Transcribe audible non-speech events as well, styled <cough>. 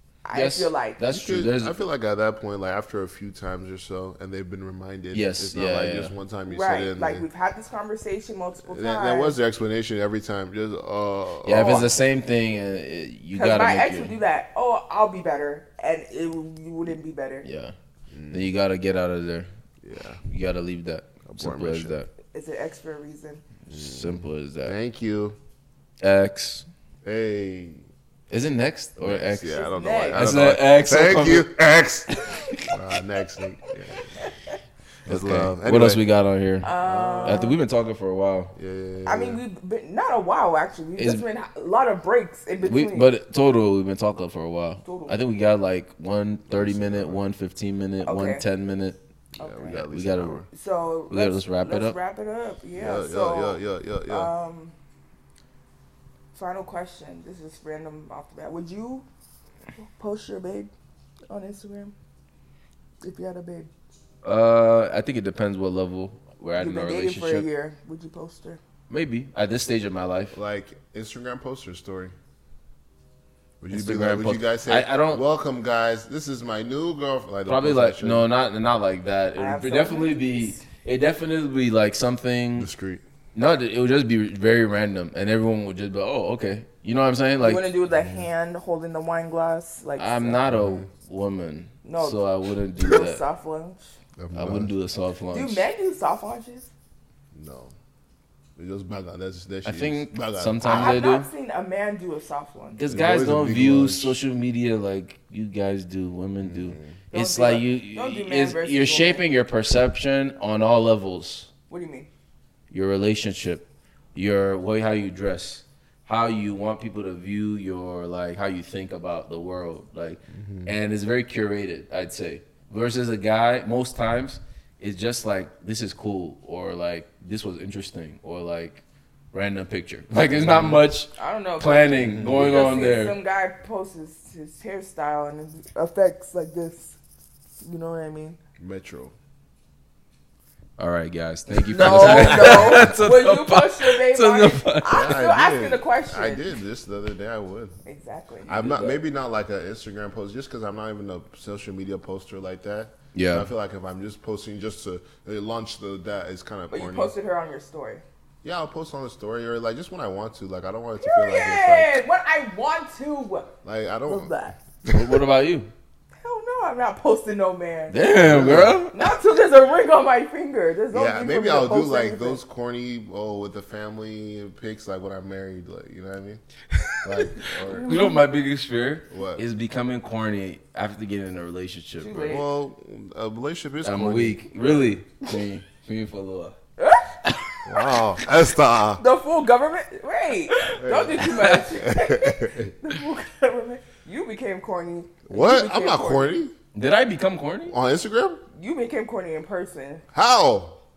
I Yes, feel like that's true. There's, I feel like at that point, like after a few times or so, and they've been reminded. Yes, it's not yeah, like yeah. just one time you said it. Right, And like they- we've had this conversation multiple times. that, that was the explanation every time. Just uh, yeah, if uh, it's the same thing, uh, it- you Because gotta my make ex your, would do that. Oh, I'll be better, and it, w- you wouldn't be better. Yeah. Mm. Then you gotta get out of there. yeah. You gotta leave that. Simple as mission. that. It's an ex for a reason. Mm. Simple as that. Thank you. X. Hey. Is it next or X? Yeah, I It's don't know. Why, I It's don't know an why. X. Thank you, X. <laughs> uh, next week. Yeah. It's Okay. love. What Anyway. else we got on here? Uh, I think we've been talking for a while. Yeah, yeah, yeah, I mean, we've been not a while actually. We've It's- just been a lot of breaks in We, between. but total, we've been talking for a while. Total. I think we got like one 30 minute, one 15 minute, one Okay. 10 minute. Okay. yeah, we Yeah, got. at we least gotta- an hour. so we gotta just wrap it let's up. Wrap it up. Yeah. Yeah, yeah, so, yeah, yeah, yeah, yeah. um, final question. This is random off the bat. Would you post your babe on Instagram if you had a babe? Uh, I think it depends what level we're at You've in our been dating for a relationship. year. Would you post her? Maybe at this stage of my life. like Instagram poster story. Would you be Instagram like? Would post- you guys say? I- I don't- Welcome, guys. This is my new girlfriend. Like, don't Probably post that like shit. no, not not like that. I It have would some definitely be. ideas. It definitely be like something. Discreet. No, it would just be very random, and everyone would just be, "Oh, okay." You know what I'm saying? you want to Like, mm. do the hand holding the wine glass? Like I'm not a woman, No. so I wouldn't do do a that. soft lunch. I wouldn't do a soft Do launch. men do soft launches? No. It just bang out. That's that I shit think is bang out. sometimes I- they I've do. not seen a man do a soft launch. Because There's always guys a don't big view lunch. social media like you guys do, women do. It's do like that. you, Mm-hmm. Don't do man it's- versus you're woman. shaping your perception on all levels. What do you mean? your relationship, your way how you dress, how you want people to view your like how you think about the world, like, and it's very curated, I'd say. Versus a guy, most times it's just like this is cool or like this was interesting or like random picture. <laughs> Like there's not much I don't know. planning going Because on see, there. Some guy posts his, his hairstyle and his effects like this. You know what I mean? Metro. All right, guys, thank you for No, <laughs> <laughs> listening. no. To Would the you post your baby? to on the it? pod- Yeah, <laughs> I'm still I asking did. the question. I did this the other day. I would. Exactly. I'm not that. maybe not like an Instagram post just because I'm not even a social media poster like that. Yeah. And I feel like if I'm just posting just to uh, launch the that is kind of but you corny. posted her on your story. yeah, I'll post on the story or like just when I want to. Like I don't want it to feel like it's Period. What I want to like, like I was don't. that. What- what about you? Hell no, I'm not posting no man. Damn, girl. Not till there's a ring on my finger. There's no Yeah, need for me maybe to I'll do post like anything. those corny oh with the family pics like when I'm married. Like you know what I mean? <laughs> Like or, You know what my biggest fear What? is becoming corny after getting in a relationship, Too bro. late. well, a relationship is I'm corny. weak. Really? Me. Me for Lua. Wow, uh, Esther. The full government? Wait, don't do too <laughs> much. the full government. You became corny. You What? became I'm not corny Did I become corny? on Instagram. You became corny in person. How?